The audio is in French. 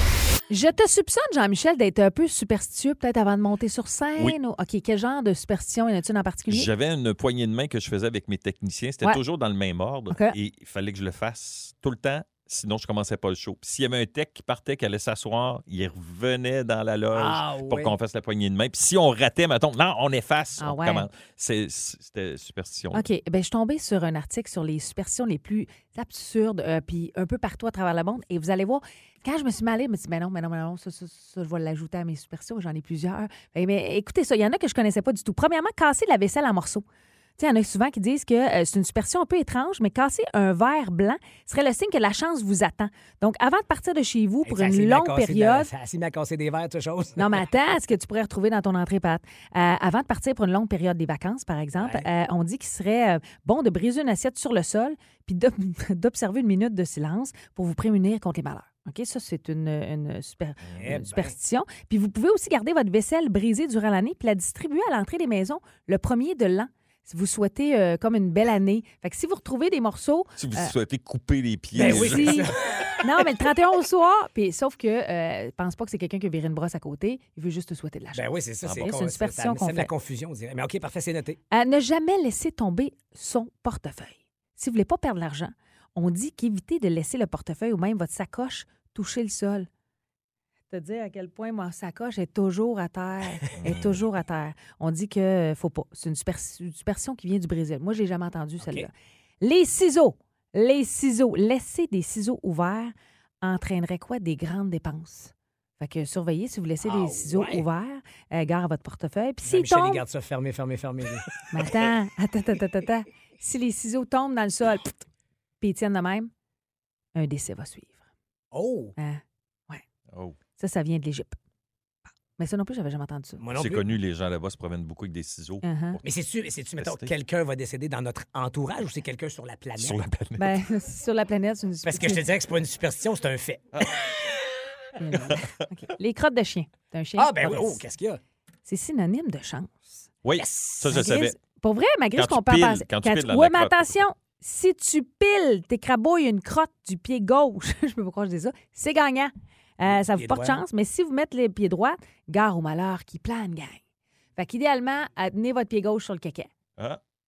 Je te soupçonne, Jean-Michel, d'être un peu superstitieux, peut-être avant de monter sur scène. Oui. ou- OK, quel genre de superstition y en a-t-il en particulier? J'avais une poignée de main que je faisais avec mes techniciens. C'était Ouais. toujours dans le même ordre. OK. Et il fallait que je le fasse tout le temps. Sinon, je commençais pas le show. Puis S'il y avait un tech qui partait, qui allait s'asseoir, il revenait dans la loge Ah pour ouais. qu'on fasse la poignée de main. Puis si on ratait, mettons, non, on efface, Ah on ouais. recommence. C'est- C'était superstition. OK, ben, je suis tombée sur un article sur les superstitions les plus absurdes, euh, puis un peu partout à travers le monde. Et vous allez voir, quand je me suis malée, je me suis dit, mais non, mais non, mais non, ça, ça, ça, je vais l'ajouter à mes superstitions, j'en ai plusieurs. Ben, mais écoutez ça, il y en a que je connaissais pas du tout. Premièrement, casser la vaisselle en morceaux. Tu sais, Il y en a souvent qui disent que euh, c'est une superstition un peu étrange, mais casser un verre blanc serait le signe que la chance vous attend. Donc, avant de partir de chez vous pour Hey, ça s'est une mis à longue casser de- période, Ça s'est mis à casser des verres, toute chose. non, mais attends, ce que tu pourrais retrouver dans ton entrée Pat? Euh, avant de partir pour une longue période des vacances, par exemple, euh, on dit qu'il serait euh, bon de briser une assiette sur le sol puis d'ob- d'observer une minute de silence pour vous prémunir contre les malheurs. OK, ça, c'est une, une super- Eh une ben. superstition. Puis vous pouvez aussi garder votre vaisselle brisée durant l'année puis la distribuer à l'entrée des maisons le premier de l'an. Si vous souhaitez euh, comme une belle année. Fait que si vous retrouvez des morceaux Si vous souhaitez couper les pieds, Ben des oui, gens, si. non, mais le 31 au soir. Puis, sauf que, euh, pense pas que c'est quelqu'un qui a viré une brosse à côté. Il veut juste te souhaiter de la chance. Ben oui, c'est ça. Ah bon. con- C'est une superstition ça- ça qu'on met de la fait. confusion, on dirait. Mais OK, parfait, c'est noté. À ne jamais laisser tomber son portefeuille. Si vous voulez pas perdre l'argent, on dit qu'évitez de laisser le portefeuille ou même votre sacoche toucher le sol. Te dire à quel point ma sacoche est toujours à terre, est toujours à terre. On dit que euh, faut pas. C'est une super- une superstition qui vient du Brésil. Moi, j'ai jamais entendu celle-là. Les ciseaux, les ciseaux, laisser des ciseaux ouverts entraînerait quoi des grandes dépenses. Fait que surveillez si vous laissez Ah des ciseaux ouais. ouverts, euh, gare à votre portefeuille. Puis s'ils Michel, il tombent, garde ça fermé, fermé, fermé. mais attends, attends, attends, attends, attends. Si les ciseaux tombent dans le sol, pfft, puis ils tiennent de même, un décès va suivre. oh! Hein? oh, Ça, ça vient de l'Égypte. Mais ça Ah non plus, j'avais jamais entendu ça. Moi non c'est plus. connu, les gens là-bas se promènent beaucoup avec des ciseaux Uh-huh. Mais c'est-tu, c'est-tu mettons, Testé. quelqu'un va décéder dans notre entourage ou c'est quelqu'un sur la planète? sur la planète. Ah, Ben, sur la planète, c'est une Parce que je te dirais que c'est pas une superstition, c'est un fait. OK. Les crottes de chien. T'as un chien? Ah, ben oui, Boris. oh, qu'est-ce qu'il y a? C'est synonyme de chance. oui, Yes! ça, je Ma grise- savais. Pour vrai, malgré Quand ce tu qu'on peut en piles- penser. quand tu piles dans Ouais, la mais crotte. attention, si tu piles, t'écrabouilles une crotte du pied gauche, je peux pas croire que je dis ça, c'est gagnant. Euh, ça vous Pied porte droit. chance, mais si vous mettez les pieds droits, gare au malheur qui plane, gang. Fait qu'idéalement, à- tenez votre pied gauche sur le caquet. Ah,